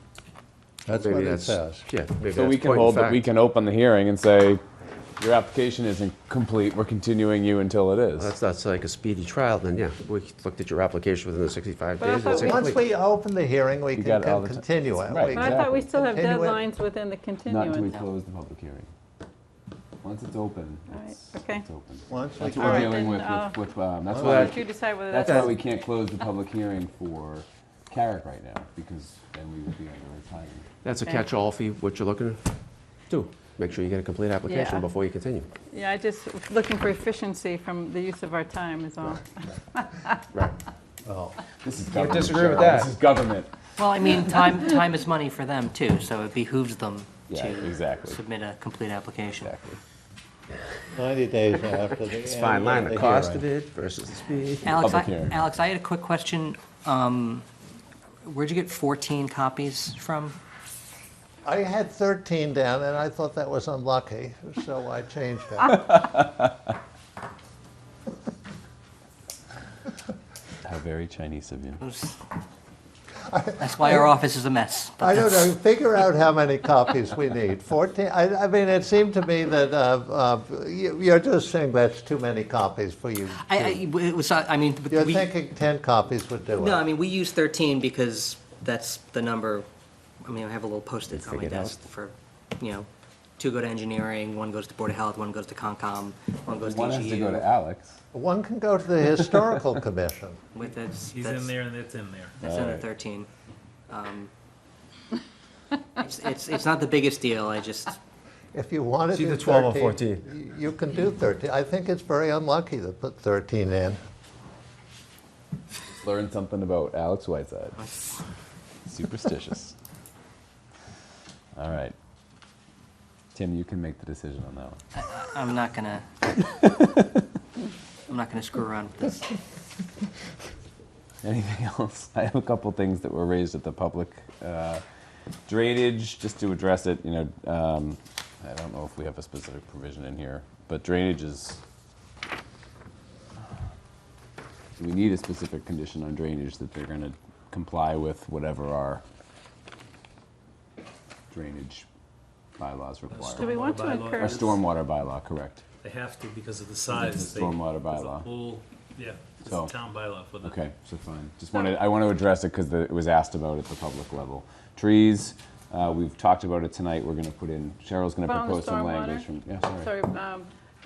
That's what Maybe it that's- says. Yeah, maybe So we that's can point hold, of that we fact. can open the hearing and say, your application isn't complete, we're continuing you until it is. That's, that's like a speedy trial, then, yeah, we looked at your application within the 65 But I days. thought that's we- Once complete. we open the hearing, we You can got it all the can ti- continue it. Right. We- But I thought we still have Continue it. deadlines within the Not until we continuance. close the public hearing. Once it's open, All right, it's, okay. it's open. Once we, That's what we're Alright, dealing then, with, uh, with, with, um, that's Well, why, that- we- You decide whether that's that's. why we can't close the public hearing for Carrick right now, because then we would be under a time. That's a Okay. catch-all fee, what you're looking to do. Make sure you get a complete Yeah. application before you continue. Yeah, I just, looking for efficiency from the use of our time is all. Right. oh, This is government. disagree with Cheryl. that. This is government. Well, I mean, time, time is money for them too, so it behooves them Yeah, to exactly. submit a complete application. Exactly. 90 days after the. It's fine line, the the cost hearing. of it versus the speed. Alex, I, Public hearing. Alex, I had a quick question. Um, Where'd you get 14 copies from? I had 13 down, and I thought that was unlucky, so I changed it. How very Chinese of you. Those- That's why our office is a mess. but I don't that's- know, figure out how many copies we need. 14, I, I mean, it seemed to me that uh, uh, you- you're just saying that's too many copies for you. I, I, it was, I mean, but You're we, thinking 10 copies would do it. no, I mean, we use 13 because that's the number, I mean, I have a little post-it on my Figured out. desk for, you know, two go to engineering, one goes to Board of Health, one goes to Concom, one goes to E One has to go EGU. to Alex. One can go to the Historical Commission. With that's, He's that's- in there and it's in there. That's under Alright. 13. Um, It's, it's, it's not the biggest deal, I just, If you want to It's do 13. either 12 or 14. You can do 13. I think it's very unlucky to put 13 in. Learn something about Alex Whiteside. Superstitious. All right. Tim, you can make the decision on that one. I'm not gonna, I'm not gonna screw around with this. Anything else? I have a couple things that were raised at the public uh, drainage, just to address it. You know, um, I don't know if we have a specific provision in here, but drainage is. Do we need a specific condition on drainage that they're going to comply with whatever our drainage bylaws Do require? we want to Bylaw. Our encourage? stormwater bylaw, correct? They have to because of the size. They- Stormwater there's a bylaw. whole- Yeah, it's So- a town bylaw for that. Okay, so fine. Just wanted, I want to address it because it was asked about at the public level. Trees, uh, we've talked about it tonight, we're gonna put in, Cheryl's gonna But on the propose some stormwater? language from, yeah, sorry. Sorry, um,